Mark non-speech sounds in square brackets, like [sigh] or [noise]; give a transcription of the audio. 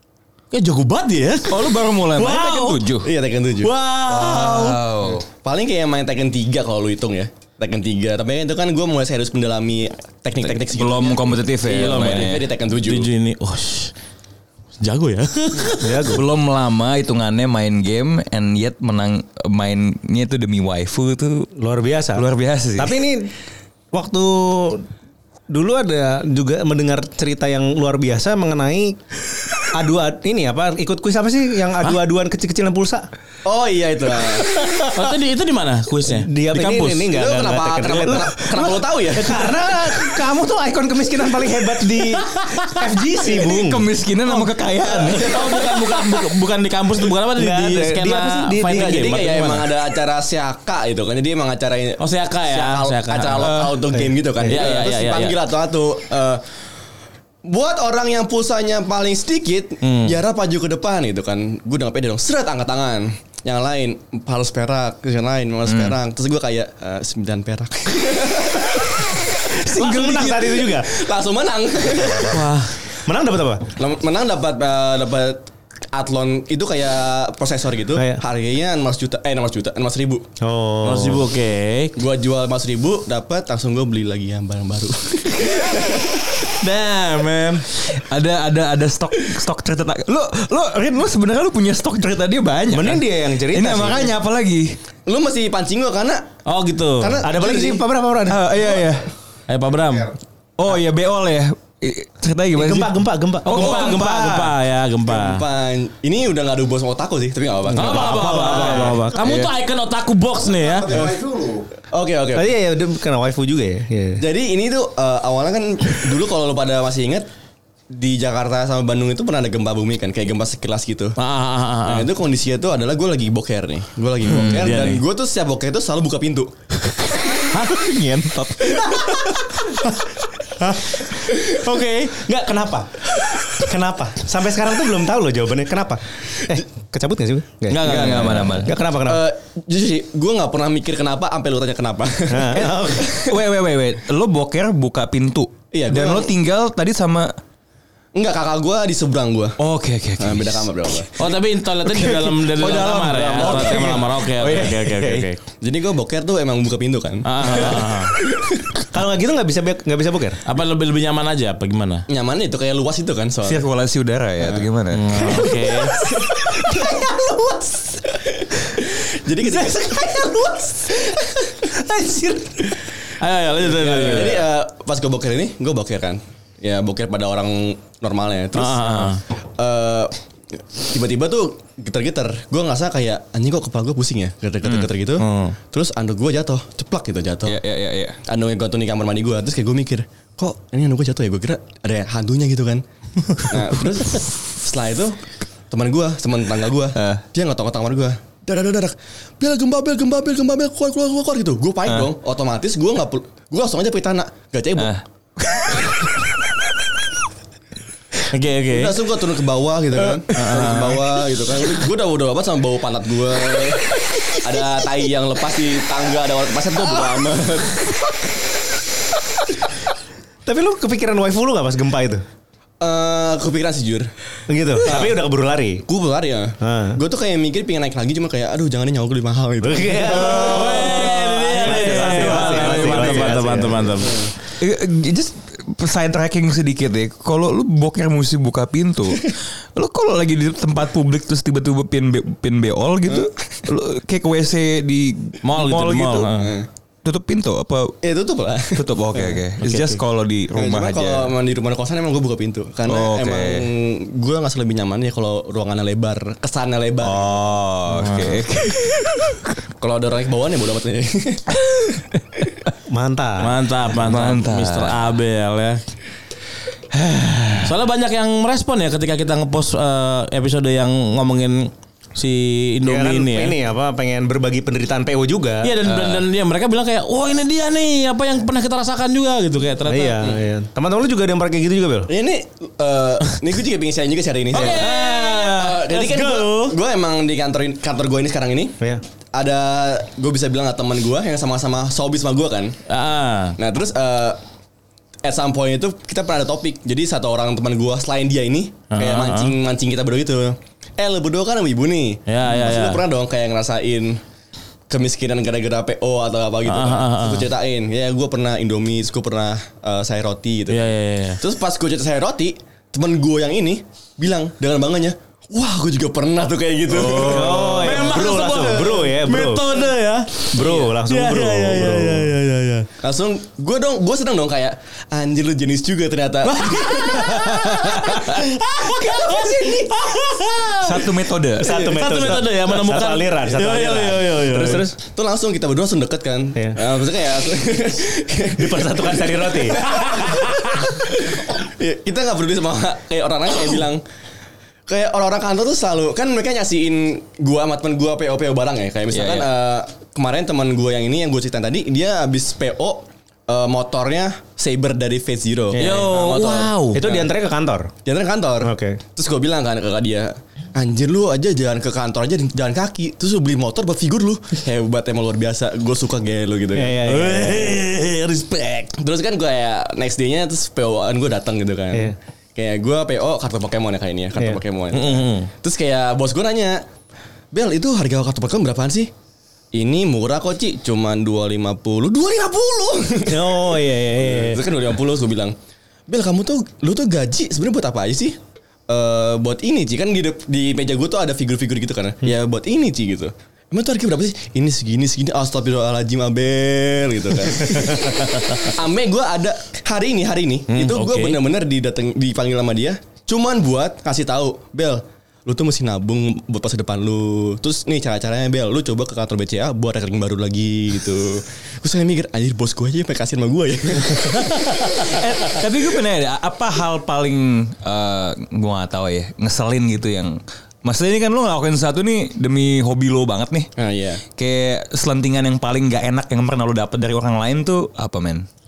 Ya jago banget dia ya. Oh lu baru mulai main Wow. Tekken 7? Iya Tekken 7. Wow. Wow. Gitu. Paling kayak main Tekken 3 kalau lu hitung ya. Tekken 3. Tapi kan itu kan gue mulai serius mendalami teknik-teknik gitu. segitu. Belum kompetitif ya Iya, Iya, Belum, mainnya. mainnya di Tekken 7. 7 ini. Oh. sh- Jago ya. Belum lama hitungannya main game and yet menang mainnya itu demi waifu tuh Luar biasa. luar biasa sih. Tapi ini waktu dulu ada juga mendengar cerita yang luar biasa mengenai adu ini apa ikut kuis apa sih yang adu-aduan kecil-kecilan pulsa Oh iya itu. [laughs] Oh, itu di itu di mana kuisnya? di, apa ini- kampus. ini, ini enggak, Lu enggak, kenapa enggak kenapa, Tekken. kenapa, kenapa lu tahu ya? Ya, karena kamu tuh ikon kemiskinan paling hebat [laughs] di FGC ini bung kemiskinan sama kekayaan. ya. Oh, bukan, bukan bukan bukan di kampus itu bukan apa di, Nggak di ada. Di skena apa sih? Di- di- [laughs] fighting Enggak, jadi game. kayak atau emang gimana? ada acara siaka itu kan. Jadi emang acara ini- Oh, siaka ya, siaka- siaka. Acara lokal untuk game gitu kan. Iya, iya, Terus iya, iya, dipanggil iya. atau atau buat orang yang pulsanya paling sedikit, Yara maju ke depan gitu kan. Gue udah nggak pede dong. Seret angkat tangan. Yang lain harus perak, terus yang lain harus perak. Terus gue kayak eh, sembilan perak. [laughs] single menang gitu. saat itu juga Langsung menang. Wah. menang dapat apa menang dapat eh, dapat Athlon itu kayak prosesor gitu. Kayak- Harganya 16 juta, eh 16 juta, 16 ribu. oh Harus dibuka, oke. Gua jual 16 ribu, dapat langsung gue beli lagi yang barang baru. Nah, man. ada ada ada stok stok cerita. tak- Lu lu Rin lu sebenarnya lu punya stok cerita dia banyak. Mending kan? dia yang cerita Ini sih. Eh, makanya apa lagi? Lu masih pancing gue karena Oh, gitu. Karena- ada apa lagi sih Jadi- Pak Bram, Pak Bram? Ah, iya iya. Eh, Pak Bram. Oh iya beol ya. I- Ceritanya gimana sih? gempa gempa gempa Oh, gempa, gempa, gempa ya, gempa. Nah. pan ini udah gak ada hubungan sama otaku sih, tapi gak Gak apa-apa. apa-apa, gak apa-apa, gak apa-apa. Kamu tuh icon otaku box nih ya. Oke oke. tadi ya ya, dia kena waifu juga ya Iya. Jadi ini tuh eh, awalnya kan dulu kalau lu pada masih inget di Jakarta sama Bandung itu pernah ada gempa bumi kan, kayak gempa sekilas gitu. Ah, ah, ah, ah, ah. Nah itu kondisinya tuh adalah gue lagi boker nih, gue lagi Hmm, boker iya dan dia nih. gue tuh setiap boker itu selalu buka [laughs] pintu. Hah? Ngentot. Oke, nggak kenapa? Kenapa? Sampai sekarang tuh belum tahu loh jawabannya. Kenapa? Eh, kecabut nggak sih? Nggak, Enggak enggak enggak aman-aman. Nggak, kenapa kenapa? Eh, jujur sih, gue nggak pernah mikir kenapa, sampai lu tanya kenapa. eh, Nah, oke. Wait wait wait wait. Lo boker buka pintu. Iya, Dan lo gua- tinggal tadi sama Enggak kakak gue di seberang gue. Oke oke oke. Nah, beda kamar [laughs] bro. gua. Oh, tapi toiletnya di dalam dari Oh, dalam dalam, kamar ya. dalam. Toilet Oke. dalam kamar. Oke, oke, oke, oke, oke, oke. Jadi gue boker tuh emang buka pintu kan. Ah, ah, ah, ah. Kalau nggak gitu nggak bisa be- nggak bisa boker. Apa lebih lebih nyaman aja apa gimana? Nyamannya itu kayak luas itu kan soalnya. Sirkulasi udara ya atau gimana? Oke. Jadi ketika [laughs] kayak luas. Anjir. Ayo, ayo, lanjut, lanjut, lanjut. Jadi eh, pas gue boker ini, gue boker kan. Ya boker pada orang normalnya. Terus Ah, ah, ah. eh, tiba-tiba tuh geter-geter. Gue ngerasa kayak anjing kok kepala gue pusing ya, geter-geter gitu. Terus anduk gue jatuh, ceplak gitu jatuh. Iya iya iya iya. Andung yang gantung di kamar mandi gue Terus kayak gue mikir Kok ini andung gue jatuh ya Gue kira ada hantunya gitu kan Nah terus Setelah itu teman gue teman tangga gue Dia ngotok-ngotok kamar gue Dadak dadak dadak Bel gempa bel gempa bel gempa bel Keluar keluar keluar, keluar gitu Gue panik dong Otomatis gue gak perlu Gue langsung aja pakai tanah Gak cebok Ah. Oke oke. Eh? Udah langsung gue turun ke bawah gitu kan Turun ke bawah gitu kan Gue udah bodo amat sama bau pantat gue Ada tai yang lepas di tangga Ada orang kemasan gue bodo amat Tapi lu kepikiran waifu lu gak pas gempa itu? Eh, Kepikiran sih Jur Gitu. Iya. Tapi udah keburu [laughs] Oh, lari. Gue belar ya Ah. Gue tuh kayak mikir pengen naik lagi Cuma kayak aduh jangan deh, nyawa gue lebih mahal gitu iya, Oke. Mantap mantap mantap mantap. [laughs] Eh, Just side tracking sedikit ya. Kalau lu boker mesti buka [laughs] pintu. lu kalau lagi di tempat publik terus tiba-tiba pin be- pin beol gitu. lu kayak ke WC di Hmm. Mall gitu, di mall, heeh. Tutup pintu apa Ya tutup lah tutup oke oke. It's just kalau di Nah, rumah cuma aja. kalau emang di rumah kosan emang gue buka pintu karena Oh, oke. emang gue nggak lebih nyaman ya kalau ruangannya lebar, kesannya lebar. Nah. Oh, oke. oke. [laughs] Kalau ada orang yang bawaan ya bodo amat nih. Mantap. Mantap mantap. Mantap. Mr. Abel ya. Soalnya banyak yang merespon ya ketika kita ngepost eh, episode yang ngomongin si Dia Indomie kan ini ya. ini apa pengen berbagi penderitaan PO juga. Iya dan, dan dan ya mereka bilang kayak wah ini dia nih apa yang pernah kita rasakan juga gitu kayak ternyata. Iya, iya. Teman-teman lu juga ada yang pakai gitu juga, Bel? Ya, Iya. ini eh ini gue juga pengen sharing juga sih hari ini. Oke. Eh, jadi Ya. Let's kan go. gue emang di kantor in- kantor gue ini sekarang ini Iya. ada gue bisa bilang lah teman gue yang sama-sama sobis sama gue kan. Ah. Nah terus eh at some point itu kita pernah ada topik. Jadi satu orang teman gue selain dia ini kayak Ah, mancing mancing kita berdua gitu. Eh lu berdua kan sama ibu nih. Ya, ya, Terus ya. lu pernah dong kayak ngerasain kemiskinan gara-gara PO atau apa gitu. Ah, kan? ah, ah, Terus gue ceritain, ya gue pernah Indomie, terus gue pernah eh, saya roti gitu. Iya iya iya. Terus pas gue cerita saya roti, temen gue yang ini bilang dengan bangganya, wah gue juga pernah tuh kayak gitu. Oh, iya. Memang bro sebuah langsung, bro ya, bro. Metode ya. Bro, langsung Iya, bro. iya, iya, bro. iya, iya, iya, iya. Langsung gue dong, gue seneng dong kayak anjir lu jenis juga [laughs] ternyata. Satu metode. [laughs] Satu metode. Satu metode ya menemukan Satu aliran, satu Yo, yo, aliran. yo, yo, yo. Terus terus Tuh langsung kita berdua langsung deket kan. Iya. Eh, maksudnya kayak [laughs] dipersatukan sari roti. [laughs] Iya, kita nggak peduli sama kayak orang lain kayak bilang kayak orang-orang kantor tuh selalu kan mereka nyasihin gua sama temen gua PO PO barang ya kayak misalkan Iya, eh, kemarin teman gua yang ini yang gua ceritain tadi dia habis PO eh, motornya Saber dari Fate Zero. Iya. Yo, Nah, motor. wow. Itu diantarnya ke kantor. Diantarin ke kantor. Oke. Terus gue bilang kan ke kakak dia, anjir lu aja jalan ke kantor aja jalan kaki. Terus lu beli motor buat figur lu. [laughs] Hebat emang luar biasa. Gue suka gaya lu gitu. kan. Iya, iya, iya. Wey, respect. Terus kan gue ya next day-nya terus PO-an gue datang gitu kan. Iya. Kayak gue PO kartu Pokemon ya kayak ini ya, kartu Iya. Pokemon. Terus kayak bos gue nanya, Bel itu harga kartu Pokemon berapaan sih? Ini murah kok Ci, cuman 250 [laughs] 250 Oh iya iya iya. Terus kan 250 gue bilang Bel kamu tuh Lu tuh gaji sebenarnya buat apa aja sih Eh buat ini Ci Kan di, dep- di meja gue tuh ada figur-figur gitu kan Ya buat ini Ci gitu Emang tuh harga berapa sih? Ini segini segini Astagfirullahaladzim Abel gitu kan Ame gue ada Hari ini hari ini Itu gue oke. bener-bener didateng, dipanggil sama dia Cuman buat kasih tahu Bel lu tuh mesti nabung buat masa depan lu terus nih cara-caranya Bel lu coba ke kantor BCA buat rekening baru lagi gitu terus saya mikir anjir bos gue aja yang pengen kasih sama gue ya Eh, tapi gue pernah ada apa hal paling eh, gue gak tahu ya ngeselin gitu yang maksudnya ini kan lu ngelakuin satu nih demi hobi lo banget nih Ah iya. kayak selentingan yang paling gak enak yang pernah lu dapet dari orang lain tuh apa men